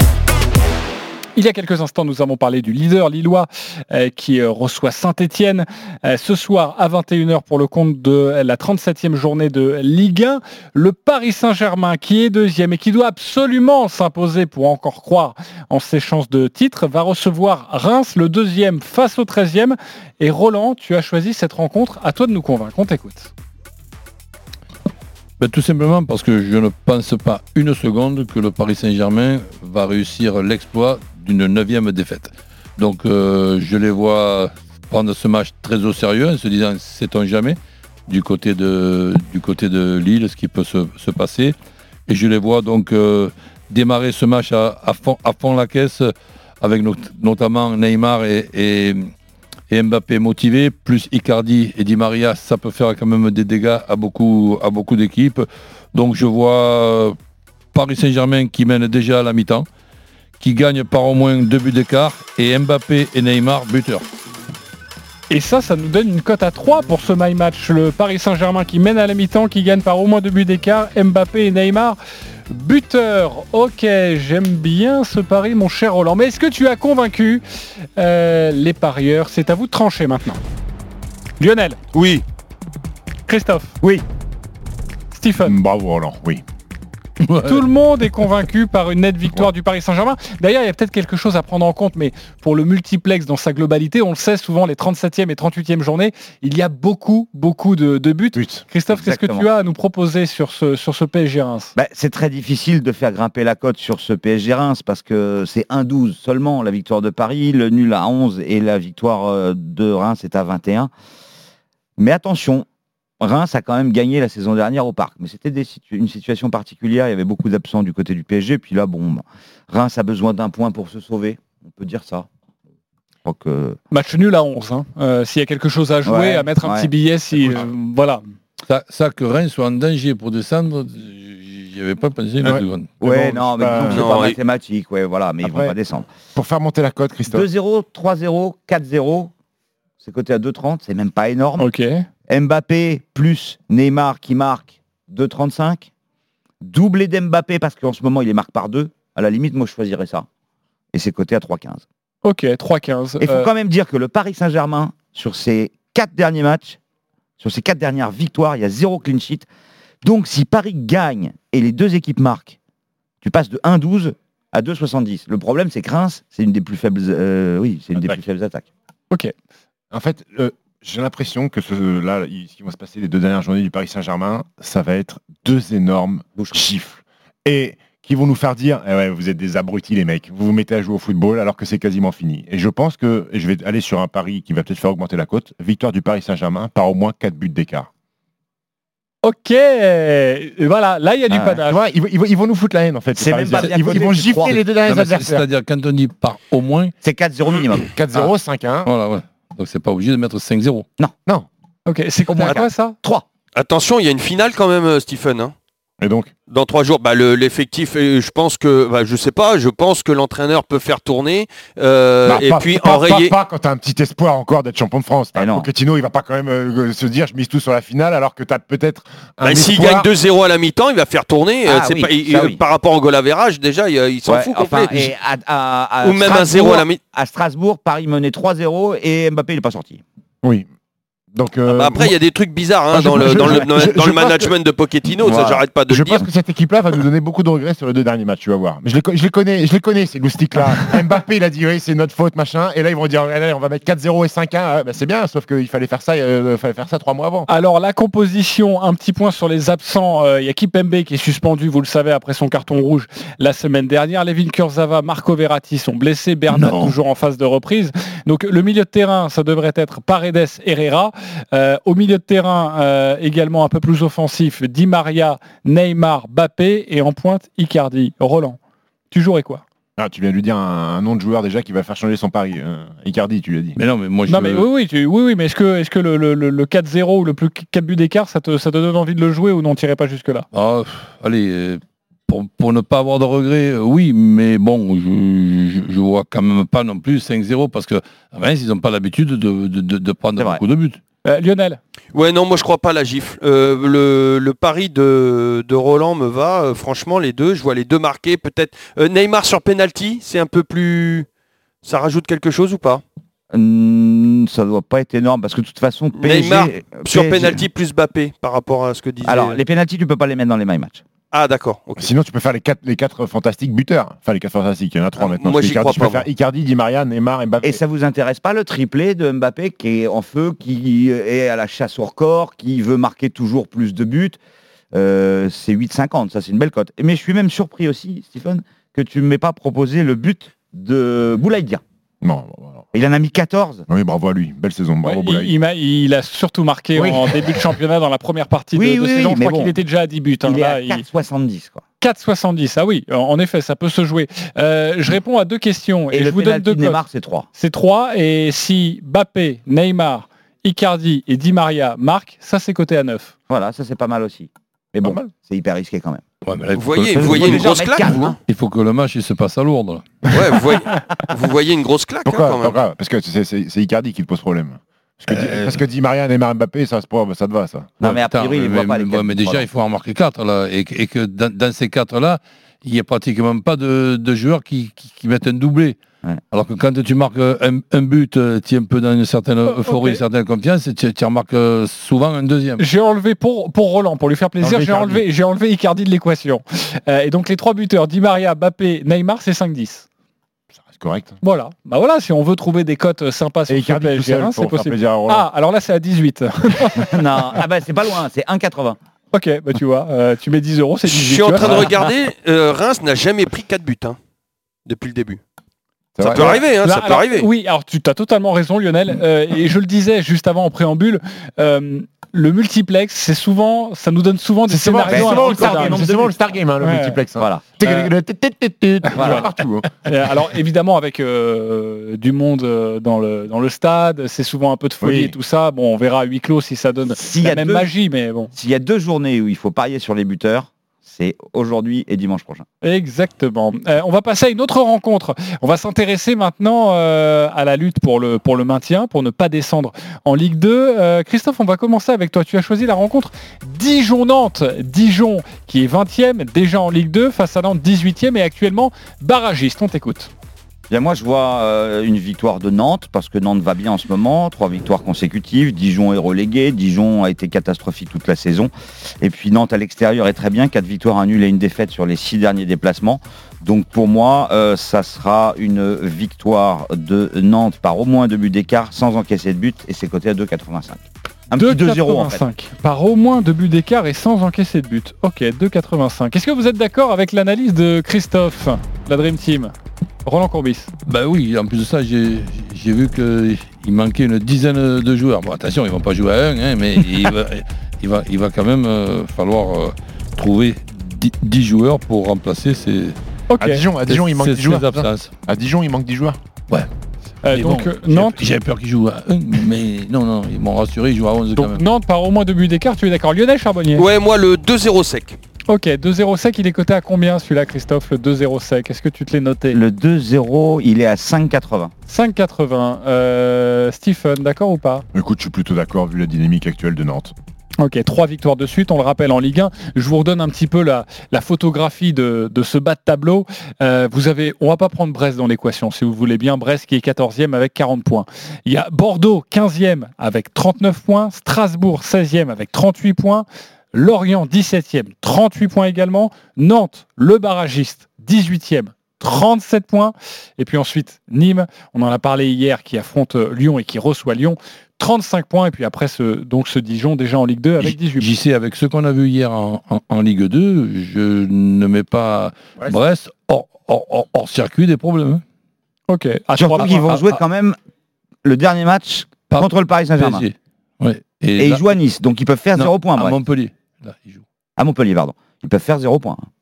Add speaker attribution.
Speaker 1: Il y a quelques instants, nous avons parlé du leader lillois euh, qui euh, reçoit Saint-Etienne ce soir à 21h pour le compte de la 37e journée de Ligue 1. Le Paris Saint-Germain qui est deuxième et qui doit absolument s'imposer pour encore croire en ses chances de titre va recevoir Reims, le deuxième face au 13e. Et Roland, tu as choisi cette rencontre. À toi de nous convaincre. On t'écoute.
Speaker 2: Ben, tout simplement parce que je ne pense pas une seconde que le Paris Saint-Germain va réussir l'exploit d'une neuvième défaite. Donc euh, je les vois prendre ce match très au sérieux en se disant sait-on jamais du côté de, du côté de Lille ce qui peut se, se passer. Et je les vois donc euh, démarrer ce match à, à fond, la caisse avec not- notamment Neymar et, et- et Mbappé motivés, plus Icardi et Di Maria, ça peut faire quand même des dégâts à beaucoup, à beaucoup d'équipes. Donc je vois euh, Paris Saint-Germain qui mène déjà à la mi-temps, qui gagne par au moins deux buts d'écart, et Mbappé et Neymar buteurs.
Speaker 1: Et ça, ça nous donne une cote à 3 pour ce my match. Le Paris Saint-Germain qui mène à la mi-temps, qui gagne par au moins deux buts d'écart. Mbappé et Neymar, buteur. Ok, j'aime bien ce pari, mon cher Roland. Mais est-ce que tu as convaincu euh, les parieurs? C'est à vous de trancher maintenant. Lionel?
Speaker 3: Oui.
Speaker 1: Christophe?
Speaker 4: Oui.
Speaker 1: Stephen?
Speaker 3: Bravo Roland, oui.
Speaker 1: Tout le monde est convaincu par une nette victoire du Paris Saint-Germain. D'ailleurs, il y a peut-être quelque chose à prendre en compte, mais pour le multiplex dans sa globalité, on le sait souvent, les 37e et 38e journées, il y a beaucoup, beaucoup de, de buts. Christophe, qu'est-ce que tu as à nous proposer sur ce, sur ce PSG Reims?
Speaker 4: Bah, c'est très difficile de faire grimper la cote sur ce PSG Reims parce que c'est 1-12 seulement la victoire de Paris, le nul à 11 et la victoire euh, de Reims est à 21. Mais attention, Reims a quand même gagné la saison dernière au parc. Mais c'était situ- une situation particulière. Il y avait beaucoup d'absents du côté du PSG. Puis là, bon, bah, Reims a besoin d'un point pour se sauver. On peut dire ça. Je crois que.
Speaker 1: Match nul à 11. hein. Euh, S'il y a quelque chose à jouer,
Speaker 4: Ouais,
Speaker 1: à mettre un
Speaker 4: ouais.
Speaker 1: petit billet, si euh, voilà.
Speaker 2: Ça, ça, que Reims soit en danger pour descendre, j'y avais pas pensé une
Speaker 3: Ouais.
Speaker 2: seconde.
Speaker 4: Ouais,
Speaker 3: bon,
Speaker 4: non,
Speaker 3: c'est
Speaker 4: mais disons que c'est pas mathématique. Ouais, voilà, mais ils
Speaker 3: Après-
Speaker 4: vont pas descendre.
Speaker 3: Pour faire monter la cote, Christophe.
Speaker 4: 2-0, 3-0, 4-0. C'est coté à 2,30. C'est même pas énorme.
Speaker 1: Ok.
Speaker 4: Mbappé plus Neymar qui marque 2,35. Doublé d'Mbappé parce qu'en ce moment il est marque par deux. À la limite, moi je choisirais ça. Et c'est coté à 3,15.
Speaker 1: Ok, 3-15.
Speaker 4: Il faut
Speaker 1: Euh,
Speaker 4: quand même dire que le Paris Saint-Germain, sur ses quatre derniers matchs, sur ses quatre dernières victoires, il y a zéro clean sheet. Donc si Paris gagne et les deux équipes marquent, tu passes de 1,12 à 2,70. Le problème, c'est que Reims, c'est une des plus faibles, euh, oui, c'est une des plus faibles attaques.
Speaker 1: ok.
Speaker 3: En fait, euh, j'ai l'impression que ce, là, ce qui va se passer les deux dernières journées du Paris Saint-Germain, ça va être deux énormes gifles. Et qui vont nous faire dire eh ouais, vous êtes des abrutis les mecs, vous vous mettez à jouer au football alors que c'est quasiment fini. Et je pense que et je vais aller sur un pari qui va peut-être faire augmenter la cote. Victoire du Paris Saint-Germain par au moins 4 buts d'écart.
Speaker 1: Ok. Et voilà, là il y a du
Speaker 4: Ah,
Speaker 1: panache.
Speaker 3: Ils, vont- ils vont- ils vont nous foutre la haine en fait.
Speaker 4: C'est même pas
Speaker 3: ils, vont- ils vont gifler les deux derniers adversaires.
Speaker 2: C'est-à-dire quand on dit par au moins,
Speaker 4: C'est 4-0 minimum.
Speaker 3: 4-0, 5-1.
Speaker 2: voilà, ouais. Donc c'est pas obligé de mettre 5-0.
Speaker 3: Non.
Speaker 1: Ok, c'est combien à quoi ça?
Speaker 4: 3.
Speaker 5: Attention, il y a une finale quand même, euh, Stephen. hein.
Speaker 3: Et donc
Speaker 5: Dans trois jours, bah, le- l'effectif, je pense que, bah, je sais pas, je pense que l'entraîneur peut faire tourner euh,
Speaker 3: Bah,
Speaker 5: et
Speaker 3: pas,
Speaker 5: puis
Speaker 3: pas-
Speaker 5: enrayer.
Speaker 3: Pas, pas quand t'as un petit espoir encore d'être champion de France.
Speaker 4: Non.
Speaker 3: Pochettino, il va pas quand même euh, se dire je mise tout sur la finale alors que t'as peut-être un
Speaker 5: Bah, S'il gagne 2-0 à la mi-temps, il va faire tourner. euh,
Speaker 4: Ah
Speaker 5: c'est
Speaker 4: oui,
Speaker 5: pas- il-
Speaker 4: ça
Speaker 5: euh,
Speaker 4: oui.
Speaker 5: Par rapport au goal average, déjà, il, il s'en
Speaker 4: Ouais,
Speaker 5: fout
Speaker 4: enfin,
Speaker 5: complet.
Speaker 4: et à- à- à
Speaker 5: Ou même un
Speaker 4: Strasbourg-
Speaker 5: 0 à la mi
Speaker 4: À Strasbourg, Paris menait 3-0 et Mbappé il n'est pas sorti.
Speaker 3: Oui. Donc, euh,
Speaker 5: Bah, après, il y a des trucs bizarres hein,
Speaker 3: je-
Speaker 5: dans, le,
Speaker 3: je-
Speaker 5: dans, le,
Speaker 3: je-
Speaker 5: dans,
Speaker 3: je-
Speaker 5: dans
Speaker 3: je
Speaker 5: le management de Pochettino, ça j'arrête pas de
Speaker 3: je
Speaker 5: le dire.
Speaker 3: pense que cette équipe-là va nous donner beaucoup de regrets sur les deux derniers matchs, tu vas voir. Mais je les, co- je les connais, je les connais ces loustiques-là. Mbappé, il a dit oui, c'est notre faute, machin. Et là, ils vont dire allez, on va mettre 4-0 et 5-1. Ah, bah, c'est bien, sauf qu'il fallait faire ça, euh, fallait faire ça trois mois avant.
Speaker 1: Alors la composition, un petit point sur les absents. Euh, Il y a Kipembe qui est suspendu, vous le savez, après son carton rouge la semaine dernière. Levin Kurzava, Marco Verratti sont blessés. Bernat
Speaker 3: Non.
Speaker 1: toujours en phase de reprise. Donc le milieu de terrain, ça devrait être Paredes, Herrera. Euh, au milieu de terrain, euh, également un peu plus offensif, Di Maria, Neymar, Bappé et en pointe Icardi. Roland, tu jouerais quoi?
Speaker 3: Ah, tu viens de lui dire un, un nom de joueur déjà qui va faire changer son pari. euh, Icardi, tu lui as dit.
Speaker 2: Mais non, mais moi je.
Speaker 1: Non mais oui, oui, tu- oui, oui, mais est-ce que, est-ce que le, le- le- le 4-0 ou le plus 4 buts d'écart, ça te, ça te donne envie de le jouer ou non, t'irais pas jusque-là?
Speaker 2: Ah, allez, pour, pour ne pas avoir de regrets, oui, mais bon, je, je, je vois quand même pas non plus 5-0 parce que Reims, ils n'ont pas l'habitude de, de, de- de prendre beaucoup de buts.
Speaker 1: Euh, Lionel
Speaker 5: Ouais, non, moi je crois pas à la gifle. Euh, le, le pari de, de Roland me va. euh, franchement, les deux, je vois les deux marqués. Peut-être euh, Neymar sur penalty, c'est un peu plus. Ça rajoute quelque chose ou pas?
Speaker 4: Hum, ça doit pas être énorme parce que de toute façon, PSG,
Speaker 5: Neymar sur penalty plus Bappé par rapport à ce que disait.
Speaker 4: Alors, les pénalties, tu peux pas les mettre dans les my match.
Speaker 5: Ah d'accord.
Speaker 3: Sinon, tu peux faire les quatre, les quatre fantastiques buteurs. Enfin, les quatre fantastiques, il y en a trois
Speaker 5: Ah,
Speaker 3: maintenant.
Speaker 5: moi, j'y crois
Speaker 3: tu peux
Speaker 5: pas,
Speaker 3: faire Icardi, Di Maria, Neymar, Mbappé.
Speaker 4: Et ça vous intéresse pas le triplé de Mbappé qui est en feu, qui est à la chasse au record, qui veut marquer toujours plus de buts? Euh, C'est 8,50, ça c'est une belle cote. Mais je suis même surpris aussi, Stephen, que tu ne m'aies pas proposé le but de Boulaïdia.
Speaker 3: Non.
Speaker 4: Il en a mis 14.
Speaker 3: Oui, bravo à lui. Belle saison. Bravo,
Speaker 1: Ouais, il, il m'a- il a surtout marqué
Speaker 4: Oui.
Speaker 1: en début de championnat dans la première partie
Speaker 4: Oui,
Speaker 1: de, de
Speaker 4: oui,
Speaker 1: saison.
Speaker 4: oui,
Speaker 1: je crois
Speaker 4: bon.
Speaker 1: qu'il était déjà à 10 buts. hein.
Speaker 4: Il est
Speaker 1: Là,
Speaker 4: à
Speaker 1: il-
Speaker 4: 4,70 quoi.
Speaker 1: 4,70. Ah oui, en- effet, ça peut se jouer. Euh, je réponds à deux questions et,
Speaker 4: Et,
Speaker 1: je
Speaker 4: le
Speaker 1: vous donne deux.
Speaker 4: Neymar, c'est 3.
Speaker 1: C'est 3 et si Bappé, Neymar, Icardi et Di Maria marquent, ça c'est coté à 9.
Speaker 4: Voilà, ça c'est pas mal aussi. Mais bon, c'est hyper risqué quand même.
Speaker 2: Ouais, mais là, il
Speaker 5: Vous voyez, vous voyez une grosse
Speaker 4: mettre
Speaker 5: claque, vous
Speaker 4: hein.
Speaker 2: Il faut que le match il se passe à Lourdes.
Speaker 5: Ouais, vous voyez, vous voyez une grosse claque hein,
Speaker 3: Pourquoi,
Speaker 5: quand même.
Speaker 3: Pourquoi Parce que c'est- Icardi qui te pose problème. Parce que, Di-
Speaker 2: Euh,
Speaker 3: parce que Di Maria, Neymar, Mbappé, ça, ça te va, ça.
Speaker 4: Non, mais a
Speaker 2: Putain,
Speaker 4: priori, il
Speaker 2: mais,
Speaker 4: voit pas les
Speaker 2: mais-
Speaker 4: quatre
Speaker 2: mais
Speaker 4: buts,
Speaker 2: déjà,
Speaker 4: voilà.
Speaker 2: il faut en marquer 4 là, et, que- et que dans, dans ces 4 là, il n'y a pratiquement pas de, de joueurs qui, qui- qui mettent un doublé.
Speaker 4: Ouais.
Speaker 2: Alors que quand tu marques un, un but, euh, tu es un peu dans une certaine
Speaker 1: Oh,
Speaker 2: euphorie, une certaine confiance, et tu, tu remarques euh, souvent un deuxième.
Speaker 1: J'ai enlevé pour, pour Roland, pour lui faire plaisir, j'ai enlevé, j'ai enlevé Icardi de l'équation. Euh, et donc les trois buteurs, Di Maria, Bappé, Neymar, c'est 5-10.
Speaker 3: Ça reste correct.
Speaker 1: Voilà. Bah voilà, si on veut trouver des cotes sympas sur
Speaker 3: tout
Speaker 1: PSG, c'est possible. Ah, alors là c'est à 18.
Speaker 4: non, ah bah c'est pas loin, c'est 1,80.
Speaker 1: ok, bah tu vois, euh, tu mets 10 euros, c'est
Speaker 5: Je
Speaker 1: 18.
Speaker 5: suis en train de regarder. euh, Reims n'a jamais pris 4 buts hein, depuis le début. Ça peut arriver, hein,
Speaker 1: Là,
Speaker 5: ça peut
Speaker 1: alors,
Speaker 5: arriver.
Speaker 1: Oui, alors tu as totalement raison Lionel, Euh, et je le disais juste avant en préambule, euh, le multiplex, c'est souvent, ça nous donne souvent des scénarios.
Speaker 3: c'est souvent le
Speaker 1: peu
Speaker 3: Star
Speaker 1: d'un
Speaker 3: Game,
Speaker 1: nombre
Speaker 3: c'est
Speaker 1: de
Speaker 3: souvent
Speaker 1: buts.
Speaker 3: le Star Game, hein, le
Speaker 1: Ouais.
Speaker 3: multiplex. hein.
Speaker 4: Voilà.
Speaker 3: Voilà. Partout. hein.
Speaker 1: Euh, Alors évidemment avec euh, du monde dans le dans le stade, c'est souvent un peu de folie
Speaker 4: Oui.
Speaker 1: et tout ça. Bon, on verra à huis clos si ça donne
Speaker 4: S'il y
Speaker 1: la
Speaker 4: a
Speaker 1: même
Speaker 4: deux-
Speaker 1: magie, mais bon.
Speaker 4: S'il y a deux journées où il faut parier sur les buteurs, c'est aujourd'hui et dimanche prochain.
Speaker 1: Exactement. Euh, on va passer à une autre rencontre. On va s'intéresser maintenant euh, à la lutte pour le, maintien, pour ne pas descendre en Ligue 2. Euh, Christophe, on va commencer avec toi. Tu as choisi la rencontre Dijon-Nantes. Dijon qui est 20e, déjà en Ligue 2, face à Nantes 18e et actuellement barragiste. On t'écoute.
Speaker 4: Moi, je vois euh, une victoire de Nantes, parce que Nantes va bien en ce moment, trois victoires consécutives, Dijon est relégué, Dijon a été catastrophique toute la saison, et puis Nantes à l'extérieur est très bien, quatre victoires, un nul et une défaite sur les six derniers déplacements. Donc pour moi, euh, ça sera une victoire de Nantes par au moins deux buts d'écart, sans encaisser de but, et c'est coté à 2,85. Un petit 2-0 en fait.
Speaker 1: 2,85. Par au moins deux buts d'écart et sans encaisser de but. Ok, 2,85. Est-ce que vous êtes d'accord avec l'analyse de Christophe, la Dream Team? Roland Courbis.
Speaker 2: Bah oui, en plus de ça, j'ai vu qu'il manquait une dizaine de joueurs. Bon, attention, ils vont pas jouer à un, hein, mais il, va, il, va, il va quand même euh, falloir euh, trouver 10, 10 joueurs pour remplacer ces.
Speaker 3: À Dijon, à Dijon, il manque
Speaker 2: ces-
Speaker 3: 10 joueurs. À Dijon, il manque 10 joueurs.
Speaker 2: Ouais.
Speaker 1: Euh, donc
Speaker 2: bon,
Speaker 1: Nantes,
Speaker 2: J'avais peur qu'ils jouent à 1, mais non, non, ils m'ont rassuré, ils jouent à 11 quand
Speaker 1: donc
Speaker 2: même.
Speaker 1: Nantes par au moins deux buts d'écart, tu es d'accord Lionel Charbonnier
Speaker 5: Ouais, moi le 2-0 sec.
Speaker 1: Ok, 2-0 sec, il est coté à combien celui-là Christophe, le 2-0 sec? Est-ce que tu te l'es noté?
Speaker 4: Le 2-0, il est à 5,80.
Speaker 1: 5,80. Euh, Stephen, d'accord ou pas?
Speaker 3: Écoute, je suis plutôt d'accord vu la dynamique actuelle de Nantes.
Speaker 1: Ok, trois victoires de suite, on le rappelle en Ligue 1. Je vous redonne un petit peu la, la photographie de, de ce bas de tableau. Euh, vous avez, on va pas prendre Brest dans l'équation, si vous voulez bien. Brest qui est 14e avec 40 points. Il y a Bordeaux 15e avec 39 points, Strasbourg 16e avec 38 points, Lorient 17e 38 points également, Nantes le barragiste 18e 37 points. Et puis ensuite, Nîmes, on en a parlé hier, qui affronte Lyon et qui reçoit Lyon, 35 points. Et puis après, ce, donc ce Dijon déjà en Ligue 2 avec 18 points.
Speaker 2: J'y sais, avec ce qu'on a vu hier en, en- en Ligue 2, je ne mets pas Brest hors, hors- hors- hors circuit des problèmes. hein.
Speaker 1: Ok. À
Speaker 4: Surtout qu'ils vont jouer quand même le dernier match contre le Paris Saint-Germain. Et,
Speaker 2: là-
Speaker 4: ils jouent à Nice, donc ils peuvent faire
Speaker 2: Non,
Speaker 4: 0 points.
Speaker 2: à
Speaker 4: bref.
Speaker 2: Montpellier.
Speaker 4: À Montpellier, pardon. Ils peuvent faire 0 points.